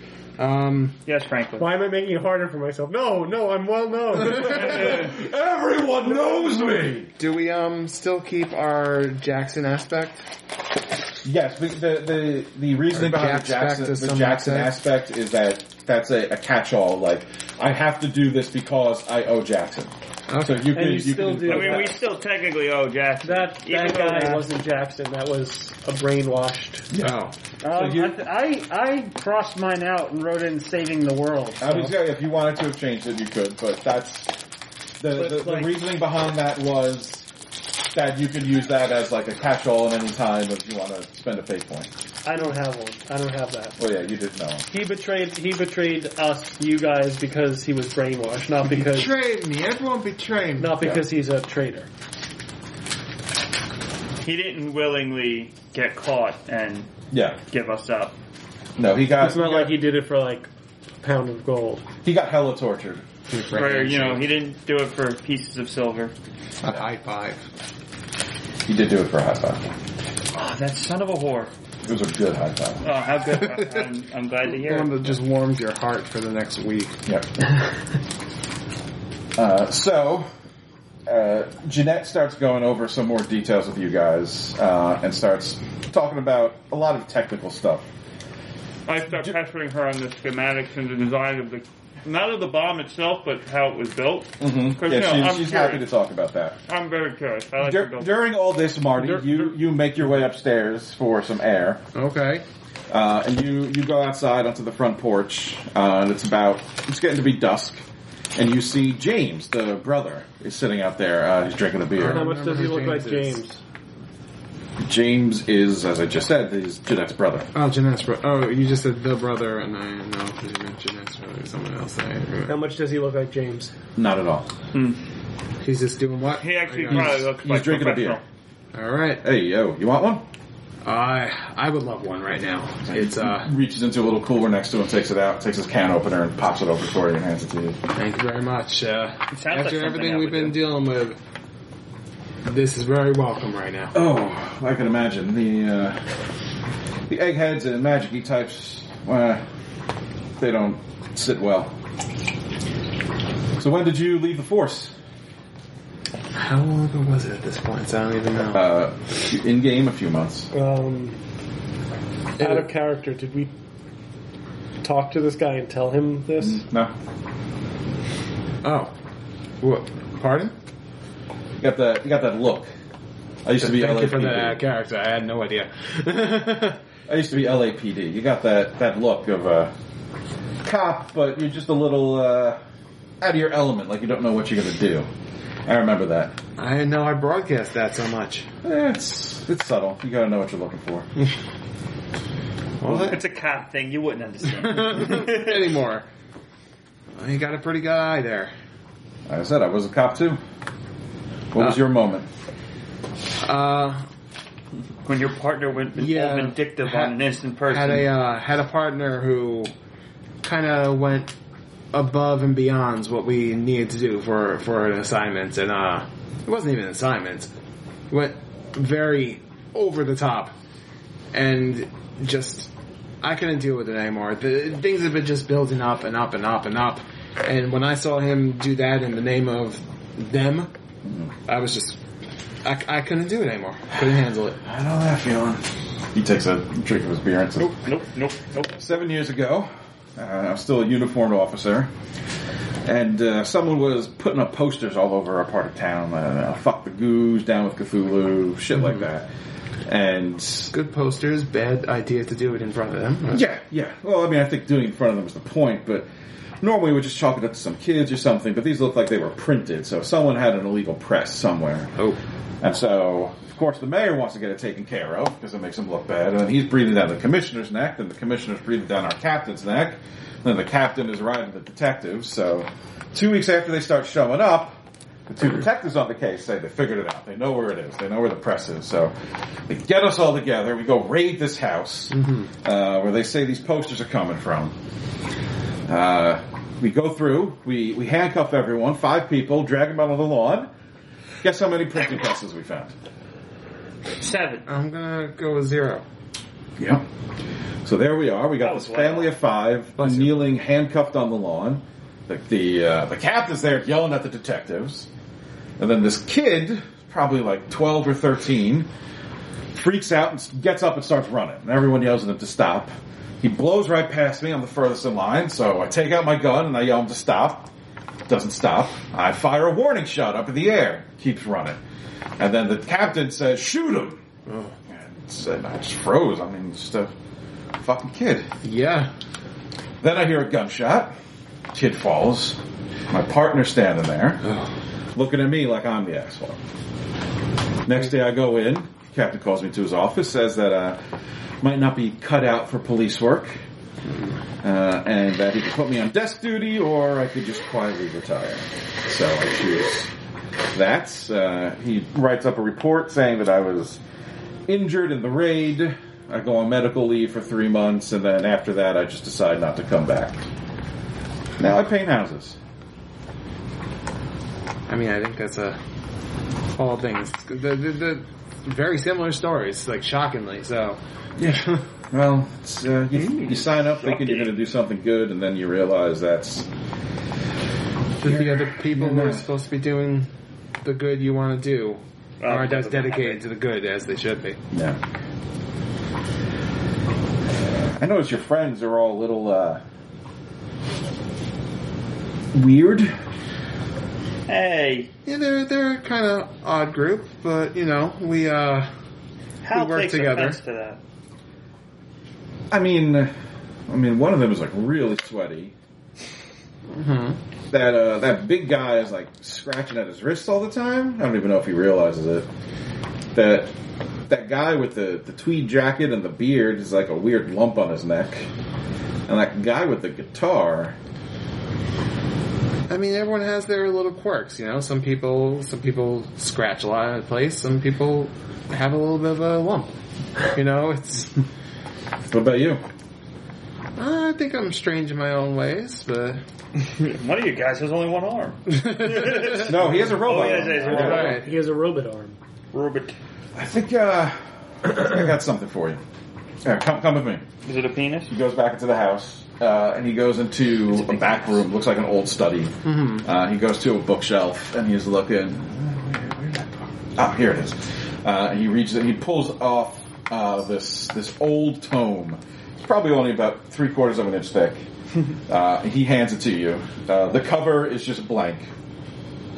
Um, yes, Franklin. why am I making it harder for myself? No, no, I'm well known. Everyone knows me. do we um still keep our Jackson aspect? Yes, the the the, the reasoning Or behind the Jack's back Jackson, to the some Jackson extent. aspect is that that's a, a catch-all. Like I have to do this because I owe Jackson. So you can you you still can, do. I mean, we still technically owe Jackson. that even that though guy that- wasn't Jackson. That was a brainwashed. No. Um, you- I, th- I I crossed mine out and wrote in "Saving the World." I was gonna- if you wanted to have changed it, you could, but that's the But, the, like- the reasoning behind that was that you could use that as like a catch-all at any time if you want to spend a fate point. I don't have one. I don't have that. Well, yeah, you did know. him. He betrayed. He betrayed us, you guys, because he was brainwashed, not because Betray me. Everyone betray me. not because he's a traitor. he didn't willingly get caught and Yeah, give us up. no, he got It's not he like got, he did it for like a pound of gold. he got hella tortured. Or, you know, he didn't do it for pieces of silver. A high five. He did do it for a high five. Oh, that son of a whore. It was a good high five. Oh, how good. I'm, I'm glad to hear One it. that just warms your heart for the next week. Yep. uh, so, uh, Jeanette starts going over some more details with you guys uh, and starts talking about a lot of technical stuff. I start pestering her on the schematics and the design of the, not of the bomb itself, but how it was built. Mm-hmm. 'Cause, Yeah, you know, she's, I'm she's curious. happy to talk about that. I'm very curious. I like Dur- to build. during all this, Marty, you, you make your way upstairs for some air, Okay. uh, and you, you go outside onto the front porch, uh, and it's about, it's getting to be dusk, and you see James, the brother, is sitting out there, uh, he's drinking a beer. How much does he look remember like, who James James? James is, as I just said, is Jeanette's brother. Oh, Jeanette's brother. Oh, you just said the brother, and I didn't know if you meant Jeanette's brother or someone else. I didn't How remember. much does he look like, James? Not at all. He's just doing what? He actually I got it. probably looks he's like drinking a beer. professional. All right. Hey, yo, you want one? I I would love one right now. It's uh. Reaches into a little cooler next to him, takes it out, takes his can opener, and pops it over for you and hands it to you. Thank you very much. Uh, It sounds like after something I everything we've would been do. dealing with, this is very welcome right now. Oh, I can imagine the uh, the eggheads and magicy types. Uh, they don't sit well. So when did you leave the force? How long ago was it at this point? I don't even know. Uh, in game, a few months. Um, out of character, did we talk to this guy and tell him this? No, Oh, what? Pardon? you got that. You got that look. I used to be Thank you for that uh, LAPD. character. I had no idea. I used to be LAPD. You got that that look of a cop, but you're just a little uh, out of your element. Like you don't know what you're gonna do. I remember that. I didn't know I broadcast that so much. Eh, It's it's subtle. You gotta know what you're looking for. Well, that- It's a cop thing. You wouldn't understand. anymore. Well, you got a pretty good eye there. Like I said, I was a cop too. What was Ah. your moment? Uh, when your partner went all Yeah. vindictive Had- on an innocent person. had a uh, had a partner who kind of went above and beyond what we needed to do for for an assignment, and uh, it wasn't even an assignment. Went very over the top, and just I couldn't deal with it anymore. The things have been just building up and up and up and up, and when I saw him do that in the name of them, I was just. I, I couldn't do it anymore. Couldn't handle it. I know that feeling. He takes a drink of his beer and says, Nope, nope, nope. Seven years ago, uh, I was still a uniformed officer, and uh, someone was putting up posters all over our part of town. Uh, fuck the goose, down with Cthulhu, shit like that. And Good posters, bad idea to do it in front of them. Yeah, yeah. Well, I mean, I think doing it in front of them was the point, but normally we just chalk it up to some kids or something, but these looked like they were printed, so someone had an illegal press somewhere. Oh. And so, of course, the mayor wants to get it taken care of because it makes him look bad, and then he's breathing down the commissioner's neck, then the commissioner's breathing down our captain's neck, then the captain is riding the detective, so two weeks after they start showing up, The two detectives on the case say they figured it out. They know where it is. They know where the press is. So they get us all together. We go raid this house uh, where they say these posters are coming from. Uh, we go through. We, we handcuff everyone. Five people. Drag them out on the lawn. Guess how many printing presses we found? Seven. I'm gonna go with zero. Yeah. So there we are. We got this family of five kneeling, handcuffed on the lawn. The the, uh, the captain's there yelling at the detectives, and then this kid, probably like twelve or thirteen, freaks out and gets up and starts running. And everyone yells at him to stop. He blows right past me. I'm the furthest in line, so I take out my gun and I yell him to stop. Doesn't stop. I fire a warning shot up in the air. Keeps running, and then the captain says, "Shoot him." And so uh, I just froze. I mean, just a fucking kid. Yeah. Then I hear a gunshot. Kid falls. My partner's standing there, looking at me like I'm the asshole. Next day I go in. Captain calls me to his office, says that uh, might not be cut out for police work, uh, and that he could put me on desk duty or I could just quietly retire. So I choose that. Uh, he writes up a report saying that I was injured in the raid. I go on medical leave for three months, and then after that, I just decide not to come back. Now I paint houses. I mean, I think that's a all things. The, the, the very similar stories, like shockingly. So Yeah. Well, it's, uh, you, you sign up thinking you're going to do something good, and then you realize that's that the other people who Yeah. are supposed to be doing the good you want to do aren't as doesn't matter. dedicated to the good as they should be. no. I notice your friends are all a little uh, weird. Hey, Yeah, they're they're kind of odd group, but you know we uh how We work takes together. offense to that? I mean, I mean, one of them is like really sweaty. mm-hmm. That uh, that big guy is like scratching at his wrists all the time. I don't even know if he realizes it. That that guy with the, the tweed jacket and the beard is like a weird lump on his neck, and that guy with the guitar. I mean, everyone has their little quirks, you know. Some people, some people scratch a lot out of place. Some people have a little bit of a lump. You know, it's. What about you? I think I'm strange in my own ways, but One of you guys has only one arm. No, he has a robot. Oh, yeah, he has a arm. robot. right. He has a robot arm. Robert, I think uh, I got something for you. Here, come come with me. is it a penis? He goes back into the house, uh, and he goes into a back room. Looks like an old study. Uh, he goes to a bookshelf, and he's looking. Ah, here it is. Uh, he reaches it. He pulls off uh, this this old tome. It's probably only about three quarters of an inch thick. uh, he hands it to you. Uh, the cover is just blank.